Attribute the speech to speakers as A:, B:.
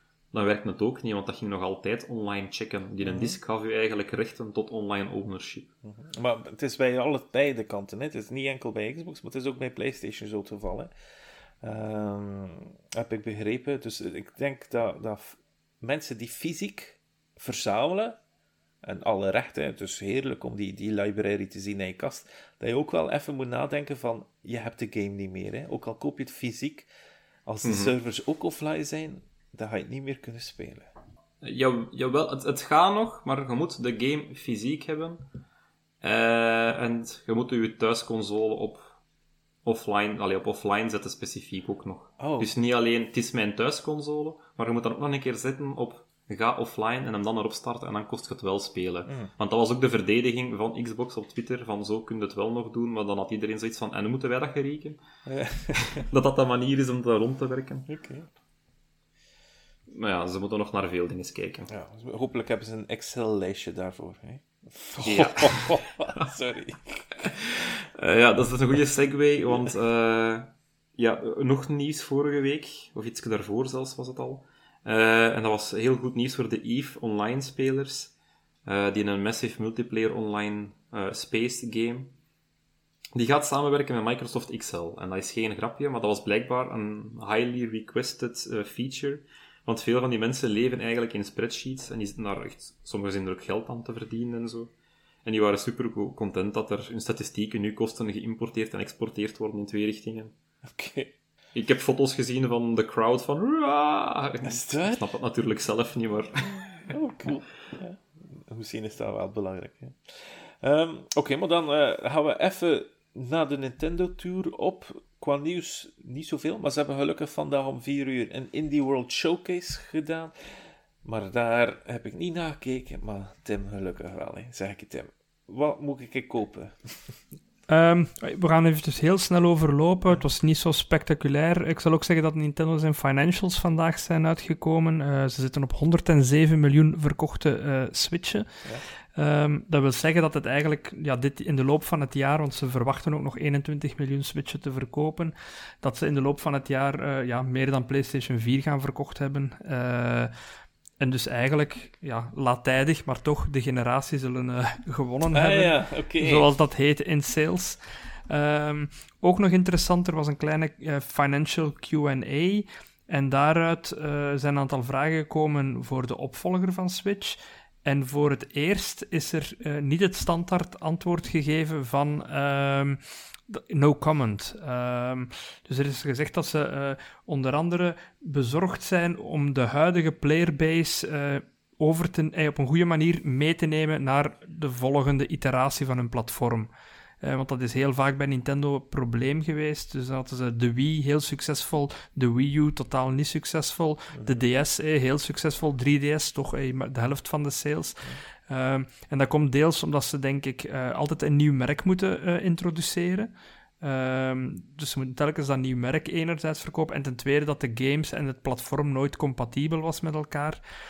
A: dan werkt het ook niet, want dat ging nog altijd online checken. Die een disc gaf u eigenlijk rechten tot online ownership.
B: Maar het is bij alle beide kanten. Hè? Het is niet enkel bij Xbox, maar het is ook bij PlayStation zo het geval. Hè? Ehm, heb ik begrepen. Dus ik denk dat, dat mensen die fysiek verzamelen, en alle rechten, het is heerlijk om die, die library te zien in je kast, dat je ook wel even moet nadenken van, je hebt de game niet meer. Hè? Ook al koop je het fysiek, als de servers ook offline zijn, dan ga je het niet meer kunnen spelen.
A: Ja, jawel, het, het gaat nog, maar je moet de game fysiek hebben. Eh, en je moet je thuisconsole op offline, allee, op offline zetten specifiek ook nog.
B: Oh.
A: Dus niet alleen, het is mijn thuisconsole, maar je moet dan ook nog een keer zetten op ga offline en hem dan erop starten en dan kost het wel spelen. Want dat was ook de verdediging van Xbox op Twitter, van zo kun je het wel nog doen, maar dan had iedereen zoiets van, en moeten wij dat gerieken? dat dat de manier is om daar rond te werken.
B: Oké.
A: Maar ja, ze moeten nog naar veel dingen kijken.
B: Ja, dus hopelijk hebben ze een Excel-lijstje daarvoor. Hè?
A: Ja.
B: Sorry.
A: Eh, ja, dat is een goede segue, want eh, ja, nog nieuws vorige week, of iets daarvoor zelfs was het al. Eh, en dat was heel goed nieuws voor de EVE online-spelers, die een massive multiplayer online space game. Die gaat samenwerken met Microsoft Excel. En dat is geen grapje, maar dat was blijkbaar een highly requested feature. Want veel van die mensen leven eigenlijk in spreadsheets en die zitten daar echt, sommigen zijn er ook geld aan te verdienen en zo. En die waren super content dat er hun statistieken nu kosten geïmporteerd en exporteerd worden in twee richtingen.
B: Oké.
A: Ik heb foto's gezien van de crowd van...
B: Is het
A: Ik snap het natuurlijk zelf niet, maar...
B: Oh, cool. Ja. Misschien is dat wel belangrijk. Ehm, Oké, maar dan eh, gaan we even naar de Nintendo Tour op. Qua nieuws niet zoveel, maar ze hebben gelukkig vandaag om 4 uur een Indie World Showcase gedaan. Maar daar heb ik niet naar gekeken, maar Tim gelukkig wel. Hè. Zeg ik je, Tim. Wat moet ik kopen?
C: Ehm, we gaan even dus heel snel overlopen. Het was niet zo spectaculair. Ik zal ook zeggen dat Nintendo zijn financials vandaag zijn uitgekomen. Eh, ze zitten op 107 miljoen verkochte eh, Switchen. Ehm, dat wil zeggen dat het eigenlijk ja, dit in de loop van het jaar, want ze verwachten ook nog 21 miljoen Switchen te verkopen, dat ze in de loop van het jaar eh, ja, meer dan PlayStation 4 gaan verkocht hebben. Eh, en dus eigenlijk, ja, laattijdig, maar toch de generatie zullen eh, gewonnen
B: Ah
C: hebben
B: ja,
C: zoals dat heet in sales. Ehm, ook nog interessanter was een kleine financial Q&A. En daaruit zijn een aantal vragen gekomen voor de opvolger van Switch. En voor het eerst is er eh, niet het standaard antwoord gegeven van ehm, no comment. Ehm, dus er is gezegd dat ze eh, onder andere bezorgd zijn om de huidige playerbase eh, over te, op een goede manier mee te nemen naar de volgende iteratie van hun platform. Eh, want dat is heel vaak bij Nintendo een probleem geweest. Dus dan hadden ze de Wii heel succesvol, de Wii U totaal niet succesvol, de DS eh, heel succesvol, 3DS toch eh, de helft van de sales. Ehm, en dat komt deels omdat ze, denk ik, altijd een nieuw merk moeten introduceren. Ehm, dus ze moeten telkens dat nieuw merk enerzijds verkopen en ten tweede dat de games en het platform nooit compatibel was met elkaar.